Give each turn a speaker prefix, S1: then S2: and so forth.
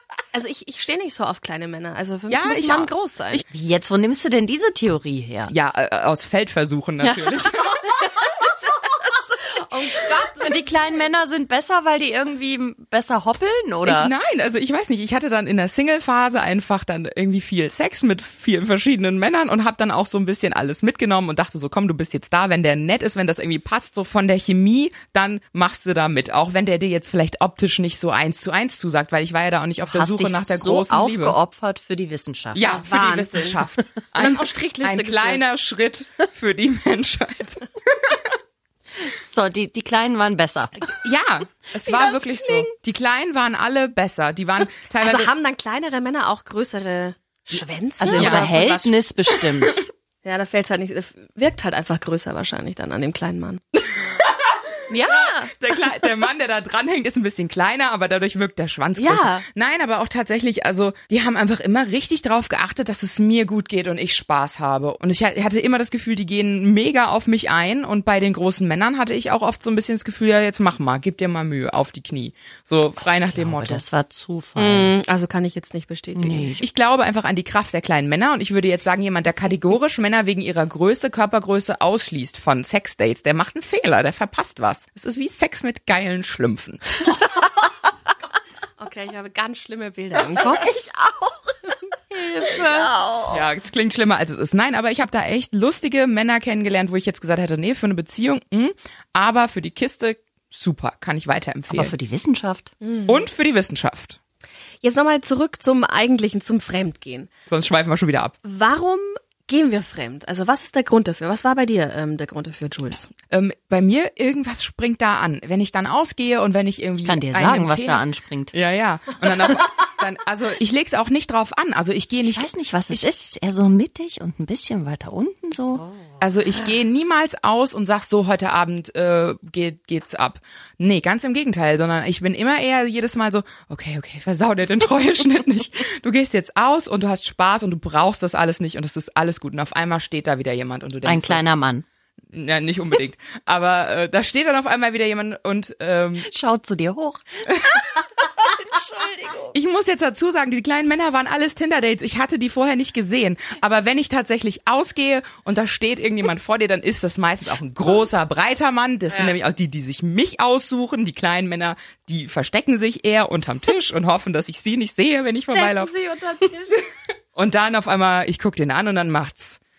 S1: Also ich, ich stehe nicht so auf kleine Männer. Also für mich
S2: Ja,
S1: muss
S2: ich
S1: man
S2: auch.
S1: groß sein.
S3: Wie jetzt, wo nimmst du denn diese Theorie her?
S2: Ja, äh, aus Feldversuchen natürlich. oh
S3: Und die kleinen Männer sind besser, weil die irgendwie besser hoppeln, oder?
S2: Ich, nein, also ich weiß nicht. Ich hatte dann in der Single-Phase einfach dann irgendwie viel Sex mit vielen verschiedenen Männern und habe dann auch so ein bisschen alles mitgenommen und dachte so, komm, du bist jetzt da, wenn der nett ist, wenn das irgendwie passt, so von der Chemie, dann machst du da mit. Auch wenn der dir jetzt vielleicht optisch nicht so eins zu eins zusagt, weil ich war ja da auch nicht auf der
S3: hast
S2: Suche
S3: dich
S2: nach der
S3: so
S2: großen Liebe.
S3: aufgeopfert für die Wissenschaft.
S2: Ja, für
S1: Wahnsinn.
S2: die Wissenschaft.
S1: dann
S2: Ein,
S1: auf Strichliste
S2: ein
S1: geführt.
S2: kleiner Schritt für die Menschheit.
S3: So, die, die Kleinen waren besser.
S2: Ja, es war wirklich so. Die Kleinen waren alle besser. Die waren teilweise
S1: Also haben dann kleinere Männer auch größere Schwänze?
S3: Also im
S1: Oder
S3: Verhältnis bestimmt.
S1: was? Ja, da fällt's halt nicht. Wirkt halt einfach größer wahrscheinlich dann an dem kleinen Mann.
S3: ja.
S2: Der, Kle der Mann, der da dranhängt, ist ein bisschen kleiner, aber dadurch wirkt der Schwanz
S1: Ja.
S2: größer. Nein, aber auch tatsächlich, also die haben einfach immer richtig drauf geachtet, dass es mir gut geht und ich Spaß habe. Und ich ha- hatte immer das Gefühl, die gehen mega auf mich ein. Und bei den großen Männern hatte ich auch oft so ein bisschen das Gefühl, ja, jetzt mach mal, gib dir mal Mühe auf die Knie. So frei nach dem
S3: Aber
S2: Motto.
S3: Oh, das war Zufall.
S1: Also kann ich jetzt nicht bestätigen.
S2: Ich glaube einfach an die Kraft der kleinen Männer und ich würde jetzt sagen, jemand, der kategorisch Männer wegen ihrer Größe, Körpergröße ausschließt von Sexdates, der macht einen Fehler, der verpasst was. Es ist wie Sex mit geilen Schlümpfen.
S1: Okay, ich habe ganz schlimme Bilder im Kopf. ich auch. Hilfe.
S2: Ja, es klingt schlimmer als es ist. Nein, aber ich habe da echt lustige Männer kennengelernt, wo ich jetzt gesagt hätte, nee, für eine Beziehung, mh, aber für die Kiste super, kann ich weiterempfehlen. Mhm.
S3: Aber für Mhm. die Wissenschaft.
S2: Und für die Wissenschaft.
S1: Jetzt nochmal zurück zum Eigentlichen, zum Fremdgehen.
S2: Sonst schweifen wir schon wieder ab.
S1: Warum gehen wir fremd? Also was ist der Grund dafür? Was war bei dir ähm, der Grund dafür, Jules?
S2: Ähm, bei mir irgendwas springt da an, wenn ich dann ausgehe und wenn ich irgendwie
S3: Kann dir
S2: einen
S3: sagen,
S2: im
S3: was
S2: Tee
S3: da
S2: hab.
S3: anspringt.
S2: Ja, ja. Und dann, auf, dann also ich leg's auch nicht drauf an. Also ich gehe
S3: Ich Oh.
S2: nicht
S3: weiß nicht, was es ist. Eher so mittig und ein bisschen weiter unten so.
S2: Also ich gehe niemals aus und sag so, heute Abend äh, geht, geht's ab. Nee, ganz im Gegenteil, sondern ich bin immer eher jedes Mal so, okay, okay, versau dir den Treueschnitt nicht. Du gehst jetzt aus und du hast Spaß und du brauchst das alles nicht und das ist alles gut. Und auf einmal steht da wieder jemand und du denkst,
S3: Ein kleiner Mann.
S2: so, na, nicht unbedingt, aber äh, da steht dann auf einmal wieder jemand und ähm,
S3: Schaut zu dir hoch.
S2: ich muss jetzt dazu sagen, die kleinen Männer waren alles Tinder-Dates. Ich hatte die vorher nicht gesehen. Aber wenn ich tatsächlich ausgehe und da steht irgendjemand vor dir, dann ist das meistens auch ein großer, breiter Mann. Das sind nämlich auch die, die sich mich aussuchen. Die kleinen Männer, die verstecken sich eher unterm Tisch und hoffen, dass ich sie nicht sehe, wenn ich vorbeilaufe.
S1: Sie unter Tisch.
S2: Und dann auf einmal, ich guck den an und dann macht's.